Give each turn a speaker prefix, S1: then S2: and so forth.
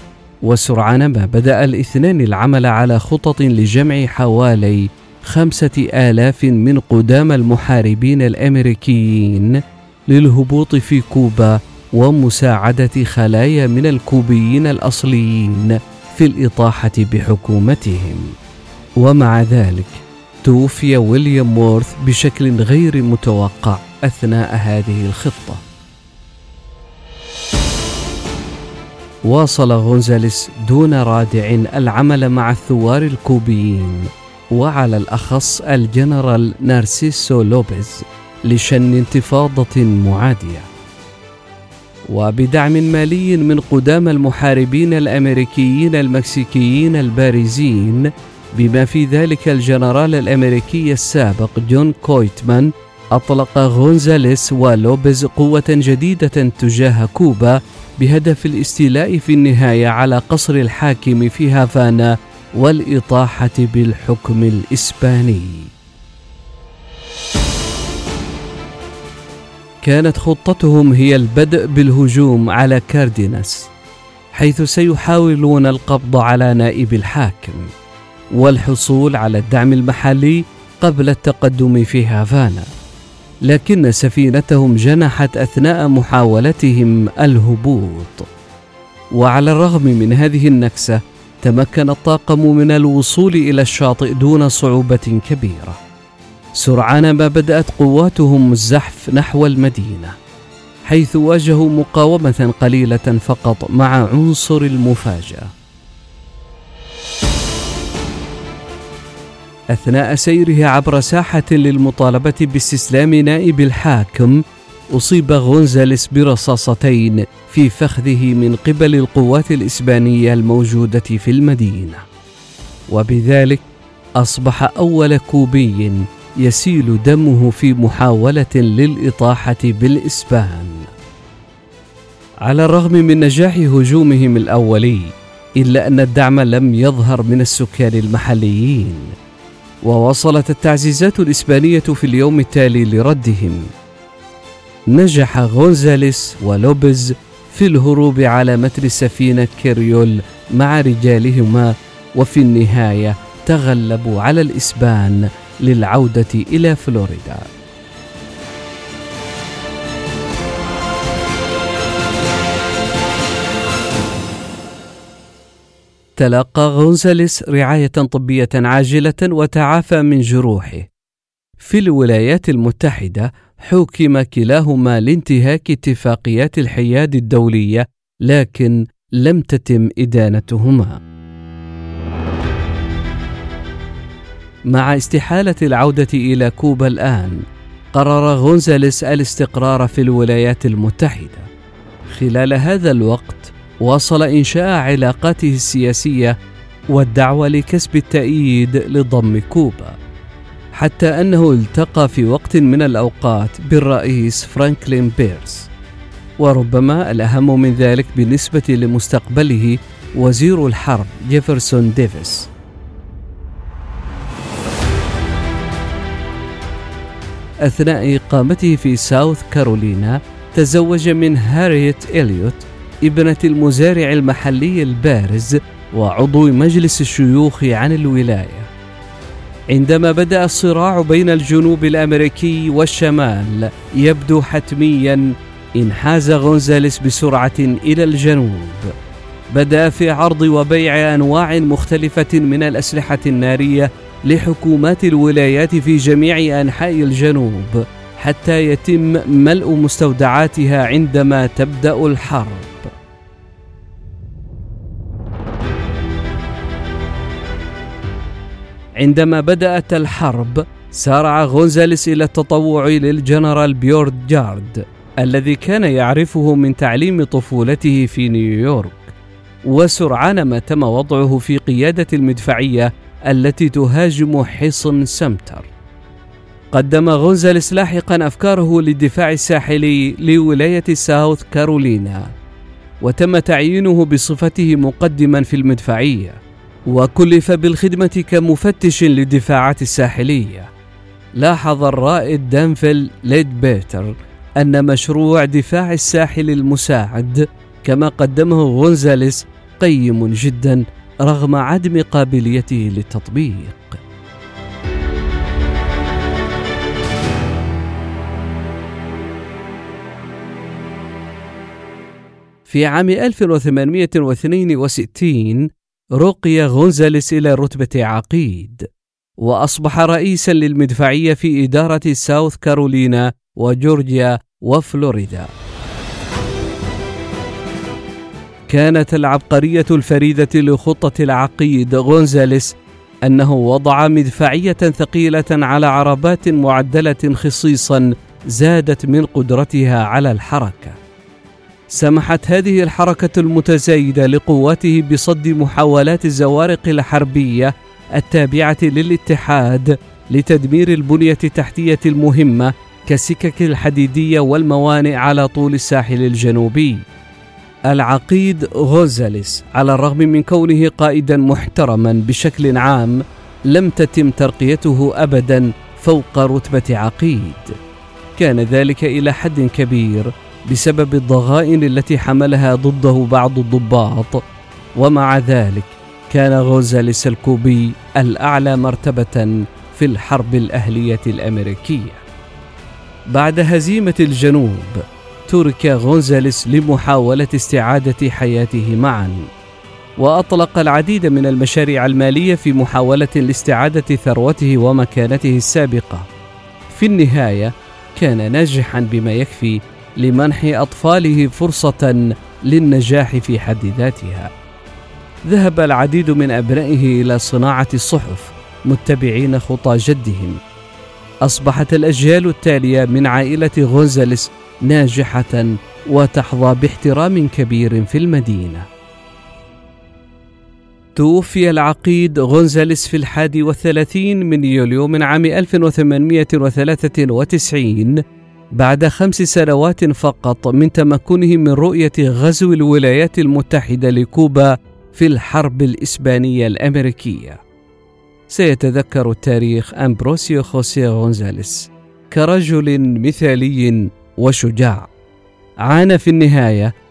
S1: وسرعان ما بدأ الاثنان العمل على خطط لجمع حوالي خمسة آلاف من قدام المحاربين الأمريكيين للهبوط في كوبا ومساعدة خلايا من الكوبيين الأصليين في الإطاحة بحكومتهم. ومع ذلك توفي ويليام مورث بشكل غير متوقع أثناء هذه الخطة. واصل غونزاليس دون رادع العمل مع الثوار الكوبيين وعلى الأخص الجنرال نارسيسو لوبيز لشن انتفاضة معادية. وبدعم مالي من قدام المحاربين الأمريكيين المكسيكيين البارزين بما في ذلك الجنرال الأمريكي السابق جون كويتمان أطلق غونزاليس ولوبيز قوة جديدة تجاه كوبا بهدف الاستيلاء في النهاية على قصر الحاكم في هافانا والإطاحة بالحكم الإسباني. كانت خطتهم هي البدء بالهجوم على كارديناس حيث سيحاولون القبض على نائب الحاكم والحصول على الدعم المحلي قبل التقدم في هافانا. لكن سفينتهم جنحت أثناء محاولتهم الهبوط. وعلى الرغم من هذه النكسة تمكن الطاقم من الوصول إلى الشاطئ دون صعوبة كبيرة. سرعان ما بدأت قواتهم الزحف نحو المدينة حيث واجهوا مقاومة قليلة فقط مع عنصر المفاجأة. أثناء سيره عبر ساحة للمطالبة باستسلام نائب الحاكم أصيب غونزاليس برصاصتين في فخذه من قبل القوات الإسبانية الموجودة في المدينة. وبذلك أصبح أول كوبي يسيل دمه في محاولة للإطاحة بالإسبان. على الرغم من نجاح هجومهم الأولي إلا أن الدعم لم يظهر من السكان المحليين. ووصلت التعزيزات الإسبانية في اليوم التالي لردهم. نجح غونزاليس ولوبيز في الهروب على متن السفينة كيريول مع رجالهما وفي النهاية تغلبوا على الإسبان للعودة إلى فلوريدا تلقى غونزاليس رعاية طبية عاجلة وتعافى من جروحه. في الولايات المتحدة حُكم كلاهما لانتهاك اتفاقيات الحياد الدولية، لكن لم تتم إدانتهما. مع استحالة العودة إلى كوبا الآن، قرر غونزاليس الاستقرار في الولايات المتحدة. خلال هذا الوقت واصل إنشاء علاقاته السياسية والدعوة لكسب التأييد لضم كوبا حتى أنه التقى في وقت من الأوقات بالرئيس فرانكلين بيرس وربما الأهم من ذلك بالنسبة لمستقبله وزير الحرب جيفرسون ديفيس أثناء إقامته في ساوث كارولينا تزوج من هاريت إليوت ابنة المزارع المحلي البارز وعضو مجلس الشيوخ عن الولاية. عندما بدأ الصراع بين الجنوب الأمريكي والشمال يبدو حتميا إنحاز غونزاليس بسرعة إلى الجنوب. بدأ في عرض وبيع أنواع مختلفة من الأسلحة النارية لحكومات الولايات في جميع أنحاء الجنوب حتى يتم ملء مستودعاتها عندما تبدأ الحرب. عندما بدأت الحرب سارع غونزاليس إلى التطوع للجنرال بيورد جارد الذي كان يعرفه من تعليم طفولته في نيويورك وسرعان ما تم وضعه في قيادة المدفعية التي تهاجم حصن سمتر قدم غونزاليس لاحقا أفكاره للدفاع الساحلي لولاية ساوث كارولينا وتم تعيينه بصفته مقدما في المدفعية وكلف بالخدمة كمفتش للدفاعات الساحلية. لاحظ الرائد دانفيل ليد بيتر أن مشروع دفاع الساحل المساعد كما قدمه غونزاليس قيم جدا رغم عدم قابليته للتطبيق. في عام 1862 رقي غونزاليس إلى رتبة عقيد وأصبح رئيسا للمدفعية في إدارة ساوث كارولينا وجورجيا وفلوريدا كانت العبقرية الفريدة لخطة العقيد غونزاليس أنه وضع مدفعية ثقيلة على عربات معدلة خصيصا زادت من قدرتها على الحركة سمحت هذه الحركة المتزايدة لقواته بصد محاولات الزوارق الحربية التابعة للاتحاد لتدمير البنية التحتية المهمة كالسكك الحديدية والموانئ على طول الساحل الجنوبي. العقيد غوزاليس على الرغم من كونه قائدا محترما بشكل عام لم تتم ترقيته ابدا فوق رتبة عقيد. كان ذلك إلى حد كبير بسبب الضغائن التي حملها ضده بعض الضباط. ومع ذلك كان غوزاليس الكوبي الأعلى مرتبة في الحرب الأهلية الأمريكية. بعد هزيمة الجنوب ترك غونزاليس لمحاولة استعادة حياته معا. وأطلق العديد من المشاريع المالية في محاولة لاستعادة ثروته ومكانته السابقة. في النهاية كان ناجحا بما يكفي لمنح أطفاله فرصة للنجاح في حد ذاتها. ذهب العديد من أبنائه إلى صناعة الصحف متبعين خطى جدهم. أصبحت الأجيال التالية من عائلة غونزاليس ناجحة وتحظى باحترام كبير في المدينة. توفي العقيد غونزاليس في الحادي والثلاثين من يوليو من عام 1893 بعد خمس سنوات فقط من تمكنه من رؤية غزو الولايات المتحدة لكوبا في الحرب الإسبانية الأمريكية. سيتذكر التاريخ أمبروسيو خوسيه غونزاليس كرجل مثالي وشجاع. عانى في النهاية